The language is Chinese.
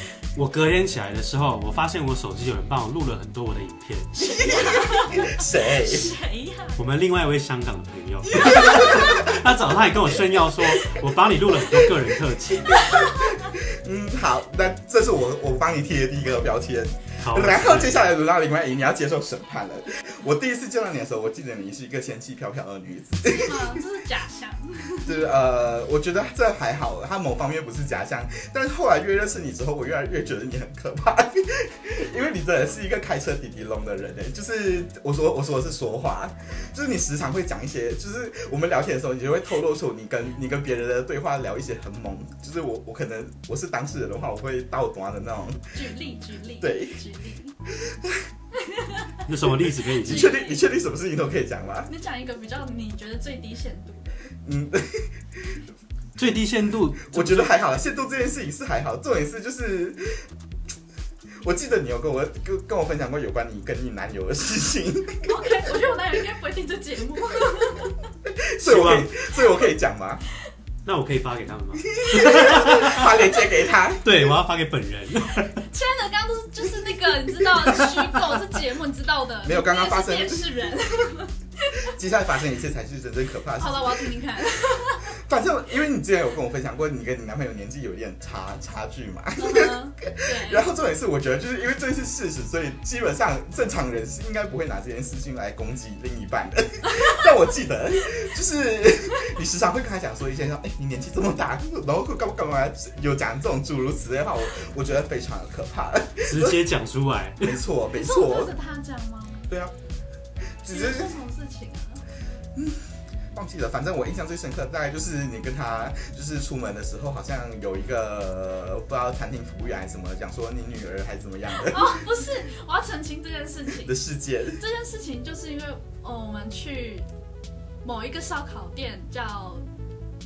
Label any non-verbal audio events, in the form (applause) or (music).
我隔天起来的时候，我发现我手机有人帮我录了很多我的影片。谁？谁呀？我们另外一位香港的朋友， (laughs) 他早上还跟我炫耀说，我帮你录了很多个人特辑。 (laughs) 嗯，好，那这是我我帮你贴的第一个标签。好，然后接下来轮到林冠怡，你要接受审判了。我第一次见到你的时候，我记得你是一个仙气飘飘的女子，啊，这是假象。就是呃，我觉得这还好，她某方面不是假象，但是后来越认识你之后，我越来越觉得你很可怕， (laughs) 因为你真的是一个开车滴滴龙的人哎，就是我说我说的是说话，就是你时常会讲一些，就是我们聊天的时候，你就会透露出你跟你跟别人的对话聊一些很猛，就是我我可能我是当事人的话，我会倒端的那种。举例，举例，对举例。有什么例子可以你举？确定你确定什么事情都可以讲吗？你讲一个比较你觉得最低限度的，嗯，最低限度，我觉得还好，限度这件事情是还好，重点是就是，我记得你有跟我跟跟我分享过有关你跟你男友的事情， OK，我觉得我男友应该不会听这节目。所以我可以希，所以我可以讲吗？那我可以发给他们吗？把链接给他。对，我要发给本人。亲爱的，刚刚都是就是那个你知道虚构是节目，你知道的。 (laughs) 没有刚刚发生你也是电视 (laughs) 人。接下来发生一切才是真正可怕的事好情。了，我要听听 (laughs) 看。反正因为你之前有跟我分享过，你跟你男朋友年纪有点差差距嘛。嗯对，然后重点是，我觉得就是因为这是事实，所以基本上正常人是应该不会拿这件事情来攻击另一半的。 (laughs) 但我记得，就是你时常会跟他讲说一些说，哎，你年纪这么大，然后干嘛干嘛有讲这种诸如此类的话，我我觉得非常的可怕。直接讲出来。没错，没你说我错跟，着他讲吗？对啊，只你们是做什么事情啊？忘记了，反正我印象最深刻大概就是你跟他就是出门的时候，好像有一个不知道餐厅服务员还是什么讲说你女儿还怎么样的哦，不是，我要澄清这件事情 (laughs) 的。事件，这件事情就是因为、呃我们去某一个烧烤店叫